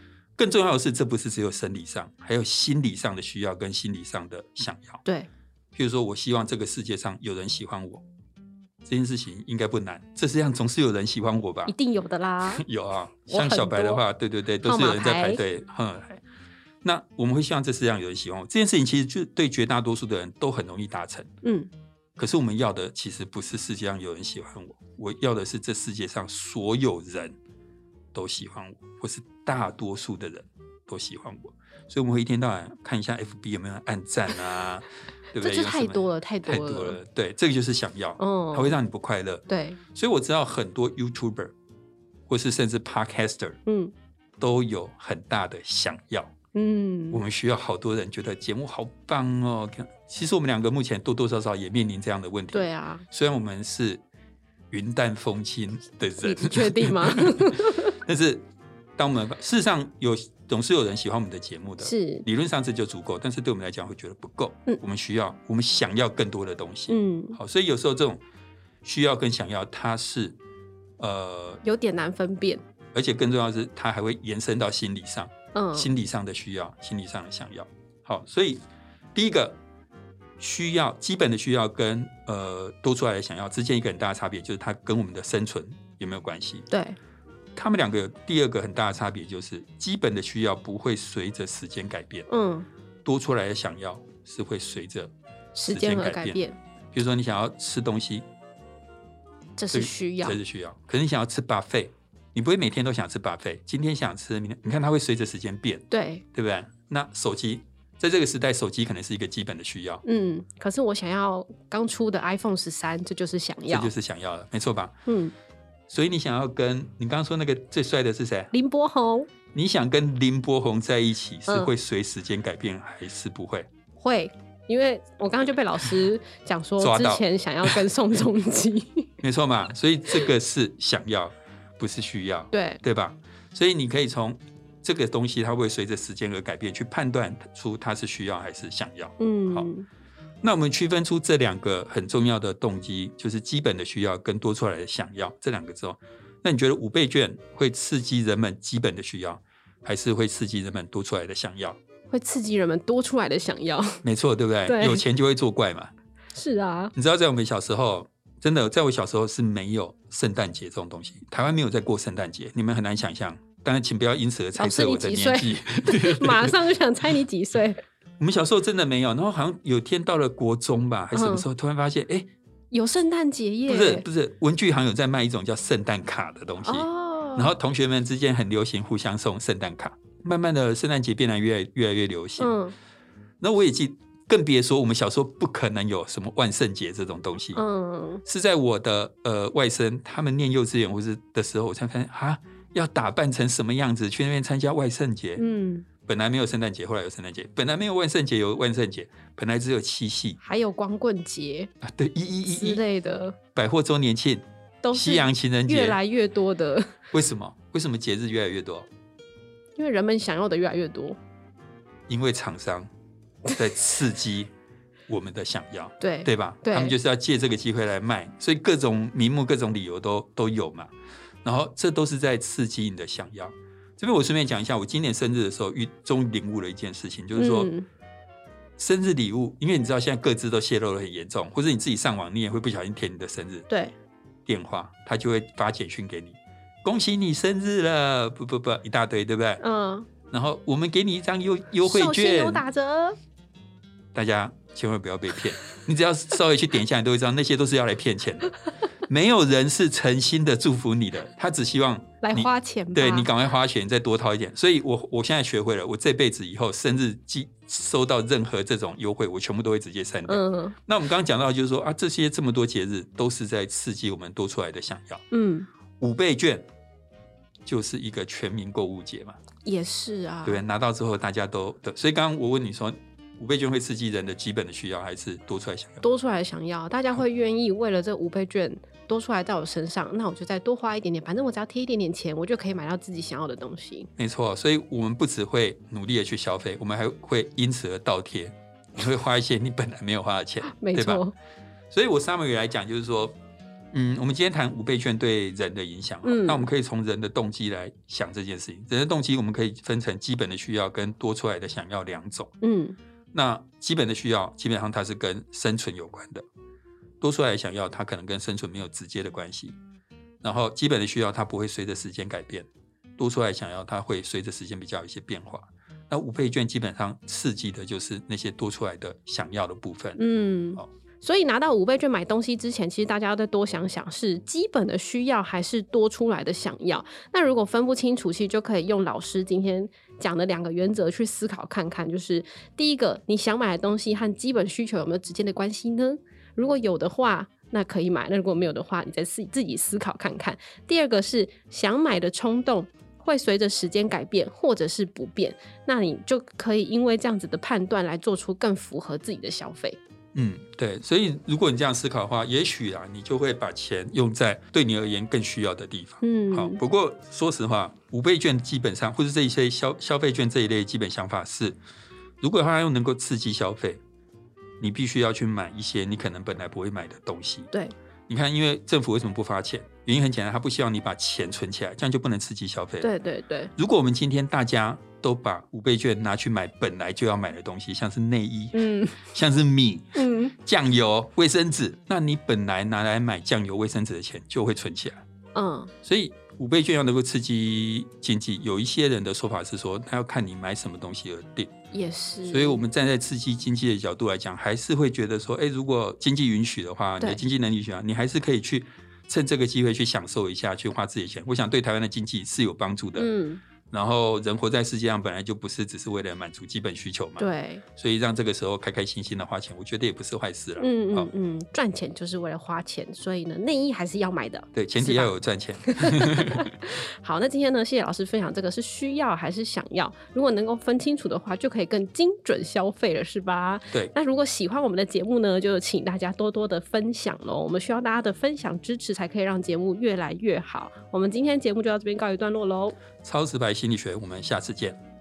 更重要的是，这不是只有生理上，还有心理上的需要跟心理上的想要。对，譬如说，我希望这个世界上有人喜欢我，这件事情应该不难。这世界上总是有人喜欢我吧一？定有的 啦。有啊，我很像小白的话，对对对，都是有人在号码牌排队。哼，那我们会希望这世界上有人喜欢我，这件事情其实就对绝大多数的人都很容易达成。嗯可是我们要的其实不是世界上有人喜欢我，我要的是这世界上所有人都喜欢我，或是大多数的人都喜欢我。所以我们会一天到晚看一下 FB 有没有人按赞啊， 对不对？这就有什么太多了太多太多了了。对，这个就是想要，嗯，它会让你不快乐。对，所以我知道很多 YouTuber 或是甚至 Podcaster 嗯都有很大的想要。嗯，我们需要好多人觉得节目好棒哦。看其实我们两个目前多多少少也面临这样的问题。对啊，虽然我们是云淡风轻的你人，你确定吗？ 但是当我们事实上有总是有人喜欢我们的节目的，是，理论上这就足够，但是对我们来讲会觉得不够，嗯我们需要我们想要更多的东西。嗯，好，所以有时候这种需要跟想要，它是呃，有点难分辨。而且更重要的是，它还会延伸到心理上。嗯，心理上的需要，心理上的想要。好，所以第一个需要基本的需要跟呃多出来的想要之间一个很大的差别，就是它跟我们的生存有没有关系？对，他们两个有第二个很大的差别就是基本的需要不会随着时间改变，嗯，多出来的想要是会随着，时时间间和改改变变，比如说你想要吃东西，这是需要这。是需要；可是你想要吃 buffet，你不会每天都想吃 buffet，今天想吃，明天你看它会随着时间变。对，对不对？那手机在这个时代，手机可能是一个基本的需要，嗯，可是我想要刚出的 iPhone 十三，这就是想这要。就是想要的，没错吧？嗯，所以你想要跟你刚刚说那个最帅的是谁？林柏宏你想跟林柏宏在一起，是嗯会随时间改变还是不会？会，因为我刚刚就被老师讲 说，抓之到前想要跟宋仲 基，没错嘛，所以这个是想要，不是需要，对，对吧？所以你可以从这个东西，它会随着时间而改变，去判断出它是需要还是想要。好嗯，那我们区分出这两个很重要的动机，就是基本的需要跟多出来的想要这两个之后，那你觉得五倍券会刺激人们基本的需要，还是会刺激人们多出来的想要？会刺激人们多出来的 想要。没错，对不对？对有钱就会作怪嘛。是啊，你知道，在我们小时候，真的，在我小时候是没有圣诞节这种东西，台湾没有在过圣诞节，你们很难想象。当然，请不要因此而猜测老我师的你几年纪。 马上就想猜你几岁， 我们小时候真的没有，然后好像有天到了国中吧，还嗯是什么时候，突然发现，哎、有圣诞节耶？不是不是，文具行有在卖一种叫圣诞卡的东西，哦，然后同学们之间很流行互相送圣诞卡，慢慢的圣诞节变得越来越来越流行。嗯那我也记，更别说我们小时候不可能有什么万圣节这种东西，嗯，是在我的呃外甥他们念幼稚园或是的时候，我才发现啊，要打扮成什么样子去那边参加万圣节。嗯，本来没有圣诞节，后来有圣诞节；本来没有万圣节，有万圣节；本来只有七夕还有光棍节啊，对，一一之一一类的，百货周年庆、都是西洋情人节，越来越多的，为什么？为什么节日越来越多？因为人们想要的越来越多。因为厂商在刺 激我们的想要，对对吧？对他们就是要借这个机会来卖，所以各种名目、各种理由都都有嘛。然后这都是在刺激你的想要。这边我顺便讲一下，我今年生日的时候，遇终于领悟了一件事情，就是说、嗯生日礼物，因为你知道现在各自都泄露的很严重，或者你自己上网，你也会不小心填你的生日对，电话，他就会发简讯给你，恭喜你生日了，不不不，一大堆，对不对？嗯，然后我们给你一张优优惠寿星券有，打折，大家千万不要被骗。 你只要稍微去点一下，你 都会知道那些都是要来骗钱的。没有人是诚心的祝福你的，他只希望来你花钱吧。对你赶快花钱，再多掏一点。所以我我现在学会了，我这辈子以后生日寄收到任何这种优惠，我全部都会直接删掉。嗯那我们刚刚讲到，就是说啊，这些这么多节日都是在刺激我们多出来的想要。嗯，五倍券就是一个全民购物节嘛，也是啊对。不对？拿到之后大家都对，所以刚刚我问你说，五倍券会刺激人的基本的需要，还是多出来想要？多出来的想要，大家会愿意为了这五倍券多出来到我身上，那我就再多花一点点，反正我只要贴一点点钱，我就可以买到自己想要的东西。没错，所以我们不只会努力的去消费，我们还会因此而倒贴， 你会花一些你本来没有花的钱，没对吧？错，所以我 summary 来讲，就是说，嗯，我们今天谈五倍券对人的影响，嗯那我们可以从人的动机来想这件事情。人的动机我们可以分成基本的需要跟多出来的想要两种。嗯那基本的需要基本上它是跟生存有关的，多出来的想要它可能跟生存没有直接的关系。然后基本的需要它不会随着时间改变，多出来的想要它会随着时间比较有一些变化。那五倍券基本上刺激的就是那些多出来的想要的部分。嗯好。所以拿到五倍券买东西之前，其实大家要再多想想，是基本的需要还是多出来的想要。那如果分不清楚，其实就可以用老师今天讲的两个原则去思考看看，就是第一个，你想买的东西和基本需求有没有直接的关系呢？如果有的话，那可以买；那如果没有的话，你再自自己思考看看。第二个是想买的冲动会随着时间改变，或者是不变，那你就可以因为这样子的判断来做出更符合自己的消费。嗯，对，所以如果你这样思考的话，也许啊，你就会把钱用在对你而言更需要的地方。嗯，好，不过说实话，五倍券基本上或是这一些消消费券这一类基本想法是，如果它又能够刺激消费，你必须要去买一些你可能本来不会买的东西。对，你看，因为政府为什么不发钱？原因很简单，他不希望你把钱存起来，这样就不能刺激消费。，对对对，如果我们今天大家都把五倍券拿去买本来就要买的东西，像是内衣，嗯像是米， 嗯酱油、卫生纸，那你本来拿来买酱油、卫生纸的钱就会存起来。嗯，所以五倍券要能够刺激经济，有一些人的说法是说，他要看你买什么东西而定。也是。所以我们站在刺激经济的角度来讲，还是会觉得说，哎，如果经济允许的话，你对的经济能力允许啊，你还是可以去趁这个机会去享受一下，去花自己的钱。我想对台湾的经济是有帮助的。嗯，然后人活在世界上本来就不是只是为了满足基本需求嘛，对，所以让这个时候开开心心的花钱，我觉得也不是坏事了。嗯好嗯嗯，赚钱就是为了花钱，所以呢，内衣还是要买 的。对，前是提吧要有赚 钱。好，那今天呢，谢谢老师分享这个是需要还是想要，如果能够分清楚的话，就可以更精准消费了，是吧？对，那如果喜欢我们的节目呢，就请大家多多的分享喽，我们需要大家的分享支持，才可以让节目越来越好。我们今天节目就到这边告一段落喽，超直白心理学，我们下次见。